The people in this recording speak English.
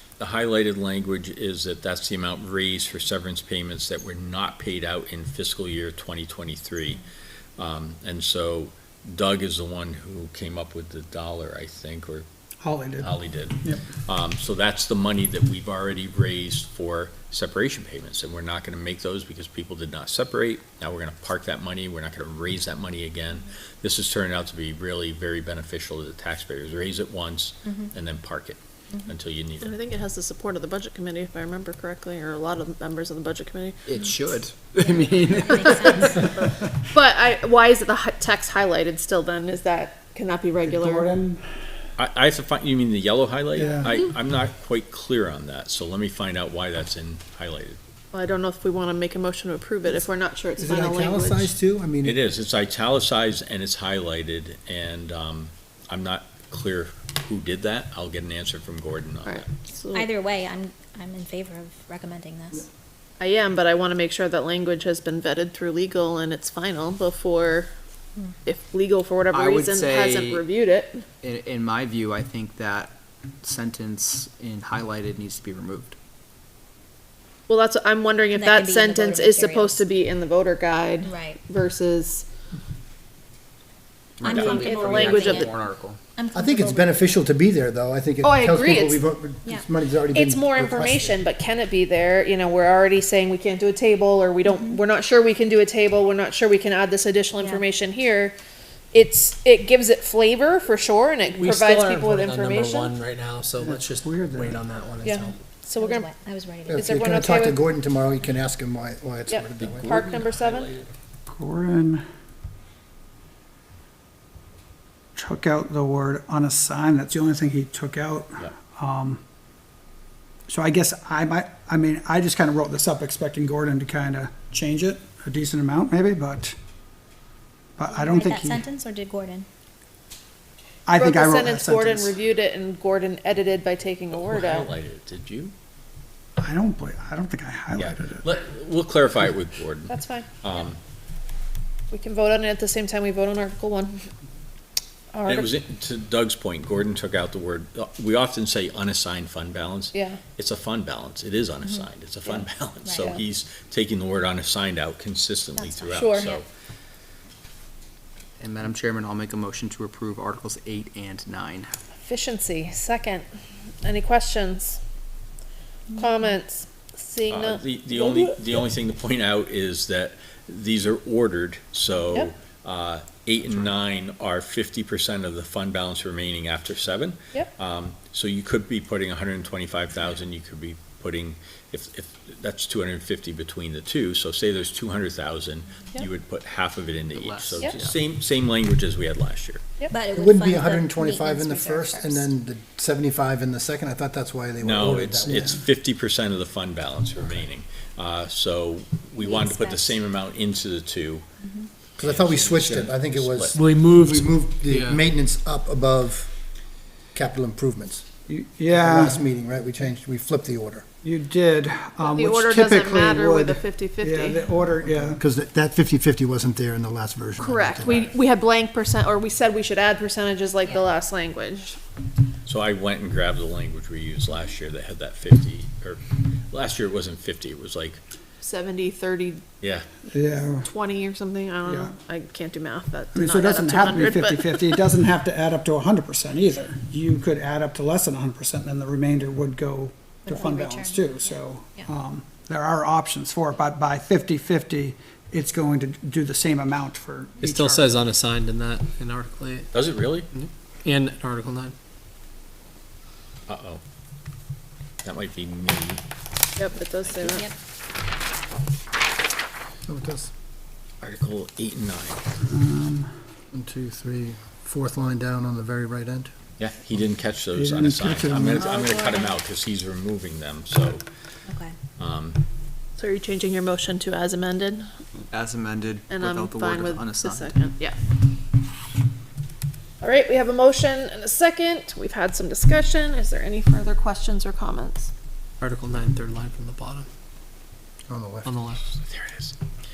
The highlighted language is that that's the amount raised for severance payments that were not paid out in fiscal year 2023. Um, And so Doug is the one who came up with the dollar, I think, or Holly did. Holly did. Yep. Um, So that's the money that we've already raised for separation payments, and we're not going to make those because people did not separate. Now we're going to park that money, we're not going to raise that money again. This has turned out to be really very beneficial to the taxpayers. Raise it once Mm-hmm. and then park it until you need it. And I think it has the support of the budget committee, if I remember correctly, or a lot of members of the budget committee. It should. I mean, But I, why is it the hi- text highlighted still then? Is that, can that be regular? Gordon, I, I have to find, you mean the yellow highlight? Yeah. I, I'm not quite clear on that, so let me find out why that's in highlighted. Well, I don't know if we want to make a motion to approve it if we're not sure it's is it final language. italicized too? I mean, It is, it's italicized and it's highlighted, and, um, I'm not clear who did that. I'll get an answer from Gordon on All right, that. so Either way, I'm, I'm in favor of recommending this. I am, but I want to make sure that language has been vetted through legal and it's final before, Hmm. if legal for whatever I would reason hasn't say- reviewed it. in, in my view, I think that sentence in highlighted needs to be removed. Well, that's, I'm wondering if And that that can be in the voter sentence is supposed materials. to be in the voter guide Right. versus, I'm Yeah. comfortable In the with language of having the- it. Warrant article. I'm I think it's comfortable beneficial to be there, though. I think it Oh, I tells agree. people It's- we've, voted- yeah. this money's already been it's more requested. information, but can it be there? You know, we're already saying we can't do a table, or we Mm-hmm. don't, we're not sure we can do a table, we're not sure we can add this additional Yeah. information here. It's, it gives it flavor for sure, and it We still provides aren't people with voting on number information. one right now, so let's just weird that- wait on that one Yeah. until. So we're with gonna, what- I was ready to. Yeah, Is If you're everyone gonna okay talk to with- Gordon tomorrow, you can ask him why, why it's Yep. worded that way. park number seven, Gordon, took out the word unassigned, that's the only thing he took out. Yeah. Um, So I guess I might, I mean, I just kind of wrote this up expecting Gordon to kind of change it a decent amount maybe, but, but I don't Write think that he, sentence, or did Gordon? I wrote think I the wrote that sentence, Gordon sentence. reviewed it, and Gordon edited by taking a word out. Highlighted it, did you? I don't, believe- I don't think I Yeah, highlighted it. let, we'll clarify it with Gordon. That's fine. Um, We can vote on it at the same time we vote on Article One. and it Artic- was, in- to Doug's point, Gordon took out the word, we often say unassigned fund balance. Yeah, It's a fund balance, it is unassigned, it's a fund balance, so Mm-hmm. Right. he's taking the word unassigned out consistently That's fine. throughout, Sure. so. And Madam Chairman, I'll make a motion to approve Articles eight and nine. efficiency, second. Any questions? Comments? Seeing Uh, none? The, the only, the only thing to point out is that these are ordered, so, Yep. uh, eight and nine are fifty percent of the fund balance remaining after seven. Yep. Um, so you could be putting hundred and twenty-five thousand, you could be putting, if, if, that's two hundred and fifty between the two, so say there's two hundred thousand, Yep. you would put half of it into each, less, so Yep. it's the same, same language as we had last year. But It it would wouldn't fund be the hundred and twenty-five in the maintenance reserve first and then the seventy-five in the second. I thought that's why they were No, ordered it's, that way. it's fifty percent of the fund balance remaining. Uh, so we We wanted to put the expect- same amount into the two. Cause I thought we switched it. I think it was, We we moved, moved the Yeah. maintenance up above capital improvements. You- The Yeah, Last meeting, right? We changed, we flipped the order. you did, um, The order which doesn't typically matter with a would. Yeah, 50/50. the order, yeah, Cause that, that fifty-fifty wasn't there in the last version. I don't Correct. think. We, we had blank percent, or we said we should add percentages like the Yeah. last language. So I went and grabbed the language we used last year that had that fifty, or, last year it wasn't fifty, it was like, Seventy, thirty, yeah, yeah. twenty or something. I don't Yeah. know. I can't do math. That I mean, did so it not add doesn't up to have to be hundred, but. fifty-fifty, it doesn't have to add up to hundred percent either. You could add up to less than hundred percent, and the remainder would go to Would be fund balance returned, too, so, yeah. um, there are options for it, but by fifty-fifty, it's going to do the same amount for it each still article. says unassigned in that, in Article eight does it really? and in Article nine. Uh-oh. That might be me. Yep, it does say that. Yep. Oh, it does. Article eight and nine. Um, One, two, three, fourth line down on the very right end. Yeah, he didn't catch He those didn't unassigned. catch 'em. I'm gonna, I'm gonna cut him out because he's removing them, so, Okay. um, So are you changing your motion to as amended? As amended, And I'm without the word fine with the unassigned. second, yeah. All right, we have a motion and a second. We've had some discussion. Is there any further questions or comments? Article nine, third line from the bottom, On the left. on the left. there it is.